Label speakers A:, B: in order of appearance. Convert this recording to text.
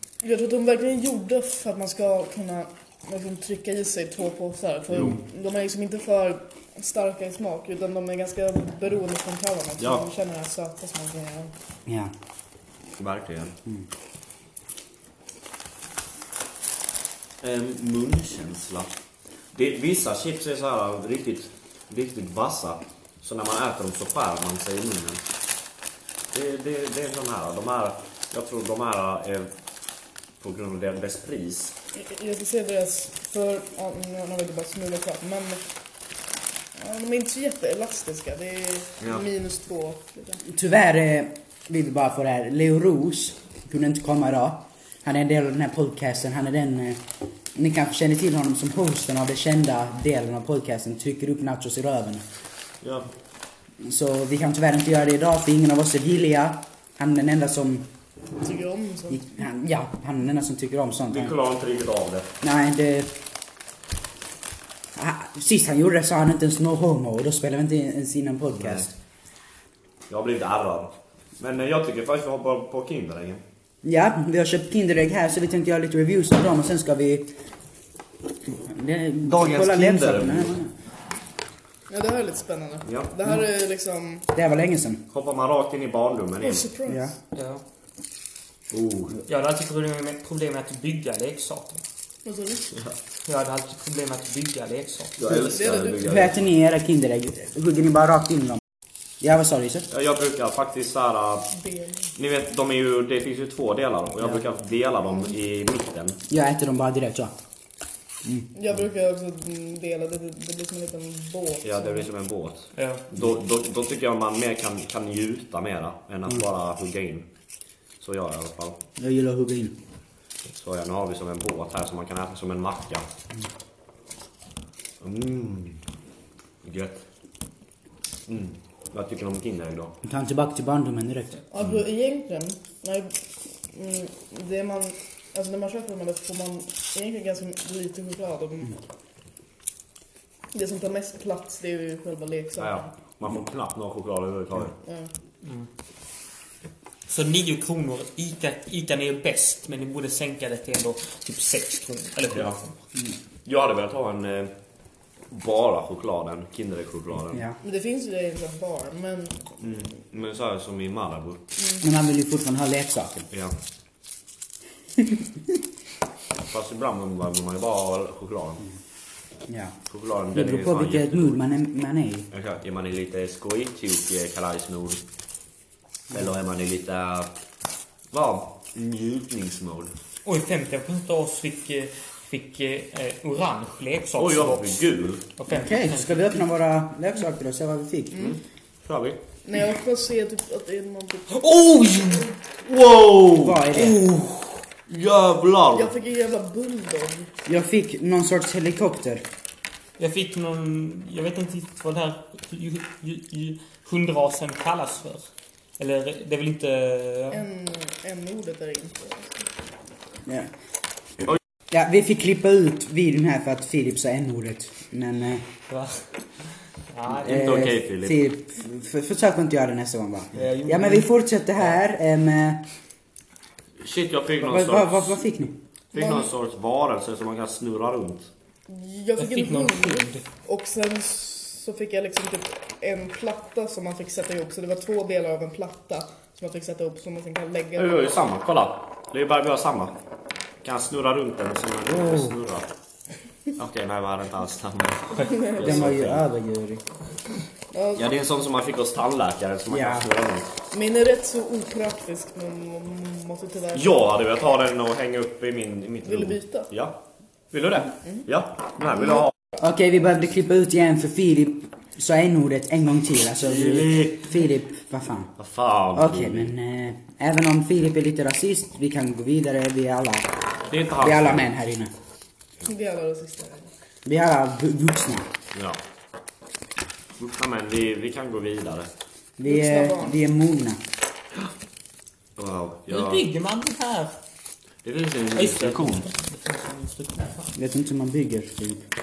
A: Jag tror att de verkligen gjorde för att man ska kunna liksom, trycka i sig två påsar. För de är liksom inte för starka i smak utan de är ganska beroende från tarmarna. Så
B: Ja.
A: de känner den här söta smaken. igen.
C: Ja.
B: Verkligen. Ehm, munkänsla. Det, vissa chips är så här riktigt, riktigt vassa. Så när man äter dem så skär man sig i munnen. Det, det, det är de här. De här, jag tror de här är på grund av deras- dess pris.
A: Jag ska se deras för... Ja, nu har jag bara smula kvar. Men ja, de är inte så jätteelastiska. Det är
B: Ja.
A: minus två.
C: Tyvärr eh, vill vi bara få det här. Leo Roos kunde inte komma idag. Han är en del av den här podcasten. Han är den, eh, ni kanske känner till honom som hosten av den kända delen av podcasten, Trycker upp nachos i röven.
B: Ja.
C: Så vi kan tyvärr inte göra det idag för ingen av oss är villiga. Han är den enda som,
A: Tycker jag om sånt.
C: han, ja, han är den enda som tycker om sånt.
B: Vi
C: Han-
B: klarar inte riktigt av det.
C: Nej, det... Ah, Sist han gjorde det sa han inte ens no homo och då spelade vi inte ens in en podcast.
B: Jag har blivit ärrad. Men eh, jag tycker faktiskt vi hoppar på Kinderäggen.
C: Ja, vi har köpt Kinderägg här så vi tänkte göra lite reviews av dem och sen ska vi... Det-
B: Dagens
C: kolla
B: Kinder.
C: läppsaften. Nej, nej,
A: Ja, det här är lite spännande.
B: Ja. Mm.
A: Det här är liksom...
C: nej. Det här var länge sedan.
B: Hoppar man rakt in i barndomen
A: Oh,
B: igen.
A: surprise.
C: Ja.
D: Ja.
B: Oh.
D: Jag hade alltid problem med, problem med att bygga leksaker.
A: Vad sa du?
D: Jag hade alltid problem med att bygga leksaker.
B: Jag älskar
A: Det är det
B: att
A: du-
B: bygga
C: Hur äter ni era Kinderägg? Hugger ni bara rakt in i dem? Ja, vad sa du Josef?
B: Ja, Jag brukar faktiskt eh, såhär...
A: Ben.
B: Ni vet, de är ju, det finns ju två delar och jag brukar dela dem i mitten.
C: Jag äter dem bara direkt så.
A: Jag brukar också dela, det, det blir som en liten båt.
B: Ja, det blir som en båt.
D: Ja.
B: Då, då, då tycker jag man mer kan, kan njuta mera än att bara hugga in. Så gör jag i alla fall.
C: Jag gillar att hugga in.
B: Så ja, nu har vi som en båt här som man kan äta som en macka. Mm. Gött. Mm. Vad tycker du om Kinderägg då?
C: Vi tar tillbaka till barndomen direkt.
A: Alltså egentligen, när, mm, det man, alltså när man köper de här får man egentligen ganska lite choklad. Och, Det som tar mest plats det är ju själva
B: Ja,
A: leksaken.
B: ja. Man får knappt någon choklad överhuvudtaget.
A: Ja.
D: Så 9 kronor. Ica, Ican är ju bäst, men ni borde sänka det till ändå typ 6 kronor. Eller 7
B: Ja.
D: kronor.
B: Jag hade velat ha en... Eh, bara chokladen. Kinderäggschokladen.
C: Ja.
A: Men det finns ju det i en sån här bar, men
B: Mm, men så här som i Malabo.
C: Men man vill ju fortfarande ha leksaken.
B: Ja. Fast ibland vill man ju bara ha choklad.
C: Ja.
B: Chokladen
C: Det
B: den är
C: beror
B: ju
C: på
B: fan
C: vilket
B: jättegod.
C: mood man är, man är i.
B: Exakt, är man i lite skojtokig kalajsmod. Eller är man i lite... eh, Vad? Njutningsmod.
D: Och i 50 procent av oss fick, eh, fick eh, orange
B: Oj, jag
D: leksaksbox.
B: fick gul.
D: Och 50
C: Okej, ska vi öppna våra leksaker och se vad vi fick?
B: Kör vi?
A: när jag får se typ att det är någon typ,
D: Oj!
B: Wow!
C: Vad är det?
A: Jag
B: Jävlar!
A: fick en jävla bulldog.
C: Jag fick någon sorts helikopter.
D: Jag fick någon... Jag vet inte riktigt vad den här ju- ju- ju- hundrasen kallas för. Eller det är väl inte...
A: En, en ordet är inte.
C: Ja. ja, vi fick klippa ut videon här för att Filip sa n-ordet. Men... Eh,
D: Va? Ja, det-
B: Inte
C: eh,
B: okej, Filip.
C: f- försök inte göra det nästa gång va?
D: Ja, jo.
C: Ja men vi fortsätter här eh, med...
B: Shit, jag fick någon
C: Vad, vad, vad,
B: sorts...
C: vad fick ni?
B: Fick någon sorts varelse som man kan snurra runt.
A: Jag
D: Jag
A: fick,
D: fick
A: en
D: någon
A: hund.
D: hund.
A: Och sen så fick jag liksom typ en platta som man fick sätta ihop. Så det var två delar av en platta som man fick sätta ihop som man sen kan lägga.
B: Jag gör ju samma, kolla. Det är bara vi har samma. Kan snurra runt den så man inte
C: Oh.
B: snurrar. Okej, nej vi hade inte alls samma.
C: Den var ju övergurig.
B: Ja, det är en sån som man fick hos tandläkaren som man
C: Ja.
B: kan snurra runt.
A: Min är rätt så opraktisk men man måste tyvärr...
B: Jag hade velat ha den och hänga upp i, min, i mitt
A: Vill du
B: rum.
A: byta? Mm.
B: Ja. Vill du det? Ja. Den här vill jag ha.
C: Okej, vi behövde klippa ut igen för Filip sa n-ordet en gång till. Alltså, vi-
B: Filip.
C: Filip, vad fan.
B: Vad fan.
C: Okej, men eh, även om Filip är lite rasist, vi kan gå vidare. Vi är alla,
B: Det är inte hans
C: vi är alla
B: fel.
C: män här inne.
A: Det är alla det sista.
C: Vi är alla vu- vuxna.
B: Ja. ja men vi, vi kan gå vidare.
C: Vi
A: Vuxna
C: är,
A: barn.
C: vi är mogna.
B: Wow.
D: Hur
B: Ja.
D: bygger man det här?
B: Det finns en
D: Just det.
B: instruktion.
C: Vet inte hur man bygger, Filip.